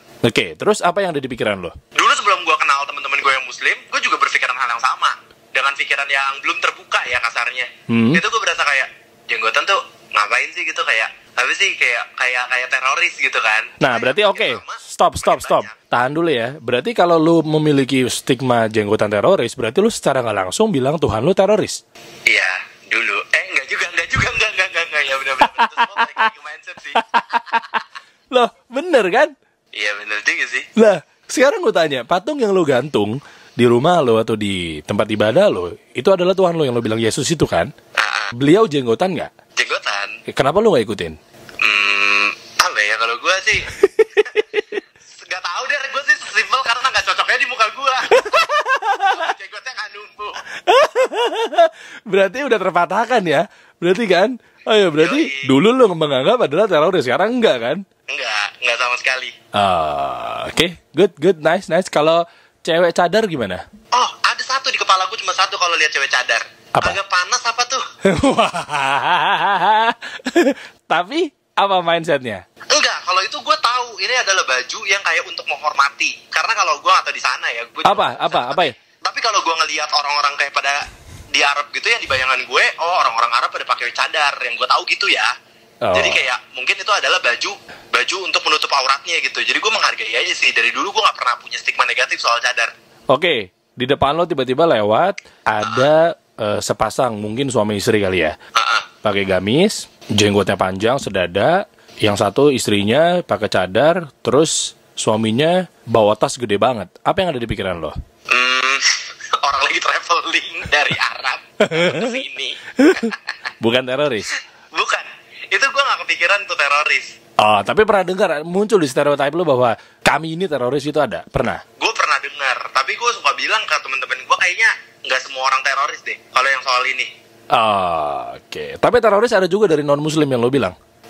Oke, terus apa yang ada di pikiran lo? Dulu sebelum gue kenal teman-teman gue yang muslim, gue juga berpikiran hal yang sama dengan pikiran yang belum terbuka ya kasarnya. Hmm. Itu gue berasa kayak jenggotan tuh ngapain sih gitu kayak habis sih kayak kayak kayak teroris gitu kan. Nah, berarti oke. Stop, stop, stop. Tahan dulu ya. Berarti kalau lu memiliki stigma jenggotan teroris, berarti lu secara nggak langsung bilang Tuhan lu teroris. Iya, dulu. Eh, enggak juga, enggak juga, enggak, enggak, enggak, enggak. Ya benar-benar itu semua balik lagi ke mindset sih. Loh, bener kan? Iya, benar juga sih. Lah, sekarang gue tanya, patung yang lu gantung di rumah lo atau di tempat ibadah lo, itu adalah Tuhan lo yang lo bilang Yesus itu kan? Ah, ah. Beliau jenggotan nggak? jenggotan. Kenapa lu nggak ikutin? Hmm, apa ya kalau gua sih? Enggak tahu deh, gua sih simpel karena enggak cocoknya di muka gua. Jenggotnya enggak numbuh. Berarti udah terpatahkan ya? Berarti kan? Oh ya, berarti dulu lo menganggap adalah teroris, sekarang enggak kan? Enggak, enggak sama sekali. Ah, Oke, good, good, nice, nice. Kalau cewek cadar gimana? Oh, ada satu di kepala gua cuma satu kalau lihat cewek cadar. Apa? Agak panas apa tuh? Wah. Tapi apa mindsetnya? Enggak, kalau itu gua tahu ini adalah baju yang kayak untuk menghormati. Karena kalau gua atau di sana ya, gua Apa? Apa? Apa ya? Tapi kalau gue ngelihat orang-orang kayak pada di Arab gitu yang di bayangan gue, oh orang-orang Arab pada pakai cadar, yang gue tahu gitu ya. Oh. Jadi kayak mungkin itu adalah baju baju untuk menutup auratnya gitu. Jadi gue menghargai aja sih dari dulu gue nggak pernah punya stigma negatif soal cadar. Oke, di depan lo tiba-tiba lewat ada eh, sepasang mungkin suami istri kali ya. Heeh. Pakai gamis, jenggotnya panjang, sedada, yang satu istrinya pakai cadar, terus suaminya bawa tas gede banget. Apa yang ada di pikiran lo? Hmm, orang lagi traveling dari Arab ke sini. Bukan teroris. Bukan. Itu gue gak kepikiran tuh teroris. Oh, tapi pernah dengar muncul di stereotype lo bahwa kami ini teroris itu ada? Pernah? Gue pernah dengar, tapi gue suka bilang ke temen-temen gue kayaknya nggak semua orang teroris deh. Kalau yang soal ini Ah, Oke, tapi teroris ada juga dari non muslim yang lo bilang.